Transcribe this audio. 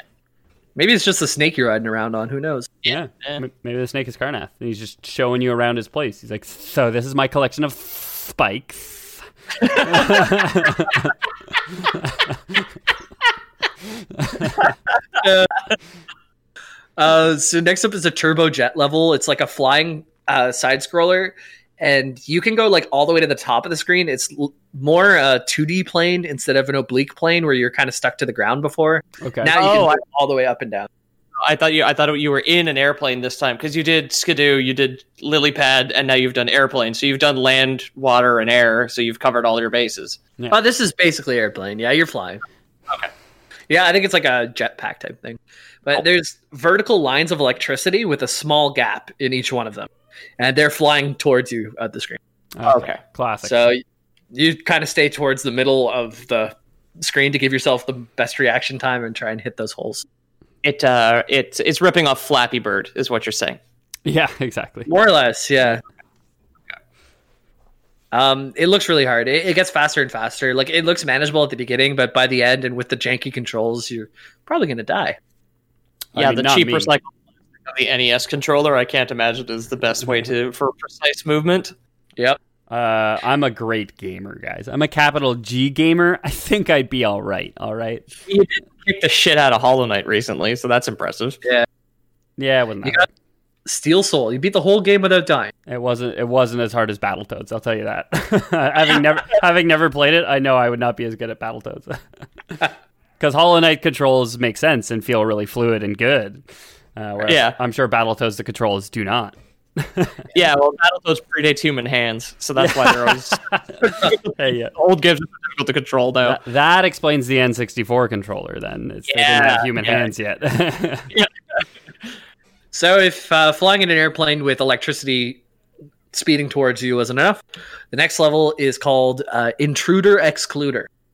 Maybe it's just the snake you're riding around on. Who knows? Yeah, Yeah. M- maybe the snake is Karnath, and he's just showing you around his place. He's like, "So this is my collection of spikes." Uh, so next up is a turbo jet level. It's like a flying uh, side scroller, and you can go like all the way to the top of the screen. It's l- more uh, 2D plane instead of an oblique plane where you're kind of stuck to the ground before. Okay. Now you Oh, can go all the way up and down. I thought you. I thought you were in an airplane this time because you did Skidoo, you did lily pad, and now you've done airplane. So you've done land, water, and air. So you've covered all your bases. Yeah. Oh, this is basically airplane. Yeah, you're flying. Yeah, I think it's like a jetpack type thing. But there's vertical lines of electricity with a small gap in each one of them, and they're flying towards you at the screen. Okay. Classic. So you kind of stay towards the middle of the screen to give yourself the best reaction time and try and hit those holes. It uh, it's it's ripping off Flappy Bird, is what you're saying. yeah, exactly. More or less, yeah. Um, it looks really hard. It, it gets faster and faster. Like it looks manageable at the beginning, but by the end and with the janky controls, you're probably gonna die. I yeah, mean, the not cheap me. recycled plastic of the NES controller. I can't imagine is the best way to for precise movement. Yep. Uh, I'm a great gamer, guys. I'm a capital G gamer. I think I'd be all right. All right. You did kick the shit out of Hollow Knight recently, so that's impressive. Yeah, it wasn't. You that Steel Soul. You beat the whole game without dying. hard. it wasn't. It wasn't as hard as Battletoads. I'll tell you that. having never having never played it, I know I would not be as good at Battletoads. Because Hollow Knight controls make sense and feel really fluid and good. Uh, whereas Yeah. I'm sure Battletoads the controls do not. Yeah, well, Battletoads predate human hands, so that's why they're always Hey, yeah. old games are difficult to control now. That, that explains the N64 controller. Then it's, they didn't have Yeah, human yeah. hands yet. So if uh, flying in an airplane with electricity speeding towards you wasn't enough, the next level is called uh, Intruder Excluder,